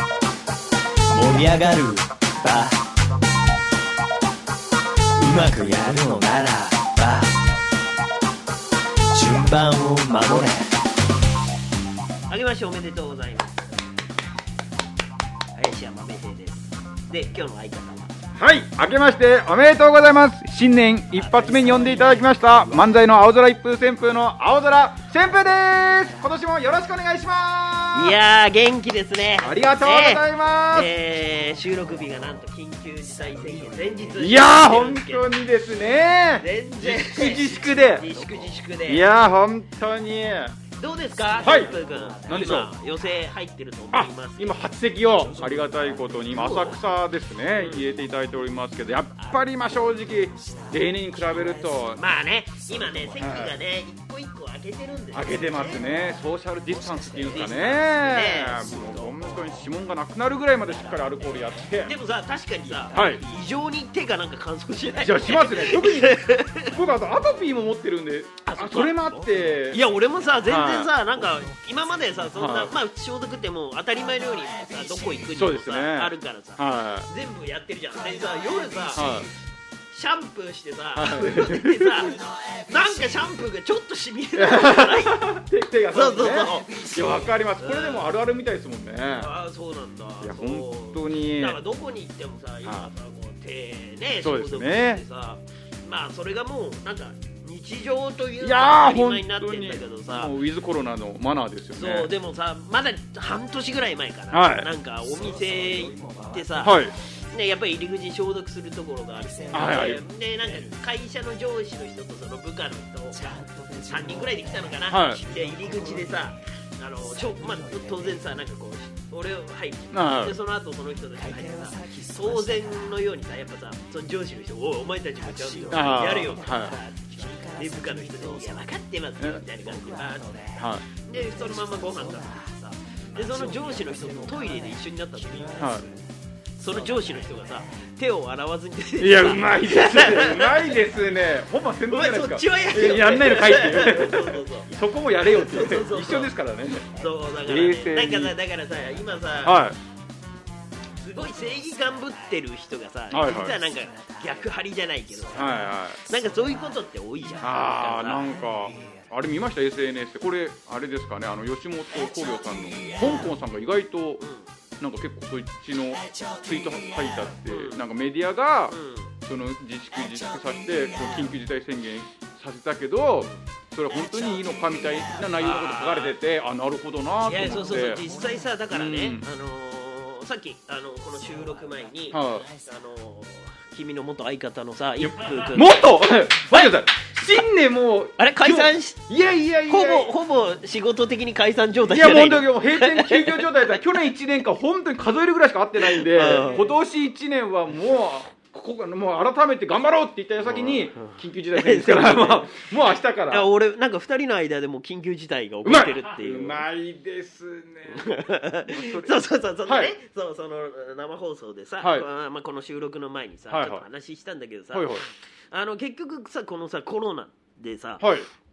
盛り上がる場うまくやるのならば順番を守れあげましておめでとうございます林家豆平ですで今日の相方ははい、明けましておめでとうございます。新年一発目に呼んでいただきました、漫才の青空一風旋風の青空旋風です。今年もよろしくお願いします。いやー元気ですねありがとうございます。えーえー収録日がなんと緊急事態宣言前日いやー、に本なってるん当ですにですね。けど全然自粛自粛で自粛自粛でいやー、本当に。どうですかはい旋風君何でしょう今予選入ってると思あいます今、初席をありがたいことに今、浅草ですね、入れていただいておりますけど、やっぱりまあ正直、例年に比べると、まあね今ね席がね一個一個開けてるんですよ上げてますね、ソーシャルディスタンスっていうんですかデねィスタンスね、もう本当に指紋がなくなるぐらいまでしっかりアルコールやって、でもさ確かにさ、はい異常に手がなんか乾燥しないじゃあしますね、特にね僕、あとアトピーも持ってるんで、あそっかあそれもあって、いや俺もさ全然はさなんか今までさそんな、はいまあ消毒ってもう当たり前のようにさどこ行くにもさそうですねあるからさは全部やってるじゃんでさ夜さ、い、はい、シャンプーしてさ、はい風呂入 ってさなんかシャンプーがちょっとしみるのじゃない手手がそうそうそういや、わかります、これでもあるあるみたいですもんね。ああそうなんだいやそう本当にだからどこに行ってもさ今さこう手ねそうです消ね毒してさまあそれがもうなんか日常といういかや当ー、たり前本になって当んに、だけどさもうウィズコロナのマナーですよそうね。でもさまだ半年ぐらい前かな、はいなんかお店行ってさ、はい、ね、やっぱり入り口に消毒するところがあるし、はいはいでなんか会社の上司の人とその部下の人が3人ぐらいで来たのかな、はいで入り口でさあのちょ、まあ、当然さなんかこう俺を入ってはいでその後その人たちが入ってさ当然のようにさやっぱさその上司の人おいお前たちもちゃんとあーやるよ、はで部下の人に「いや分かってますよ」みたいな感じであーってはでそのままご飯食べてさでその上司の人とトイレで一緒になった時に、い、はその上司の人がさ手を洗わずに出てきたい。いや、うまいですね、うまいですね、ほんま先お導じゃ前ないですそか。っちはやれよやんないのかいっていう。そうそうそうそこもやれよってそうそうそう一緒ですからね。そうだから、冷ね、静なんにかさだからさ今さ、はすごい正義感ぶってる人がさ、はい実はなんか逆張りじゃないけどいさ、はいはい。なんかそういうことって多いじゃんああなんかかあれ見ました SNS でこれあれですかねあの吉本興業さんの香港さんが意外となんか結構そっちのツイート書いたってなんかメディアがさうんその自粛自粛させてこう緊急事態宣言させたけどそれ本当にいいのかみたいな内容のこと書かれててあなるほどなと思っいやてそうそうそう実際さだからね、うんあのーさっきあのこの収録前に、はあのー君の元相方のさ一風君もっと待ってください新年もうあれ解散しいやいやいやほぼほぼ仕事的に解散状態いじゃやもうない本の当にもう閉店休業状態だったら去年1年間本当に数えるぐらいしか会ってないんでうん今年1年はもうここがもう改めて頑張ろうって言った矢先に緊急事態宣言ですから、まあもう明日かいやら俺なんか2人の間でもう緊急事態が起うこまっいてるっていううまいですねそうそうそうそのね、はいそうその生放送でさ、はいこまあ、この収録の前にさ、はいはいちょっと話したんだけどさ、はいはいあの結局さこのさコロナでさ、はい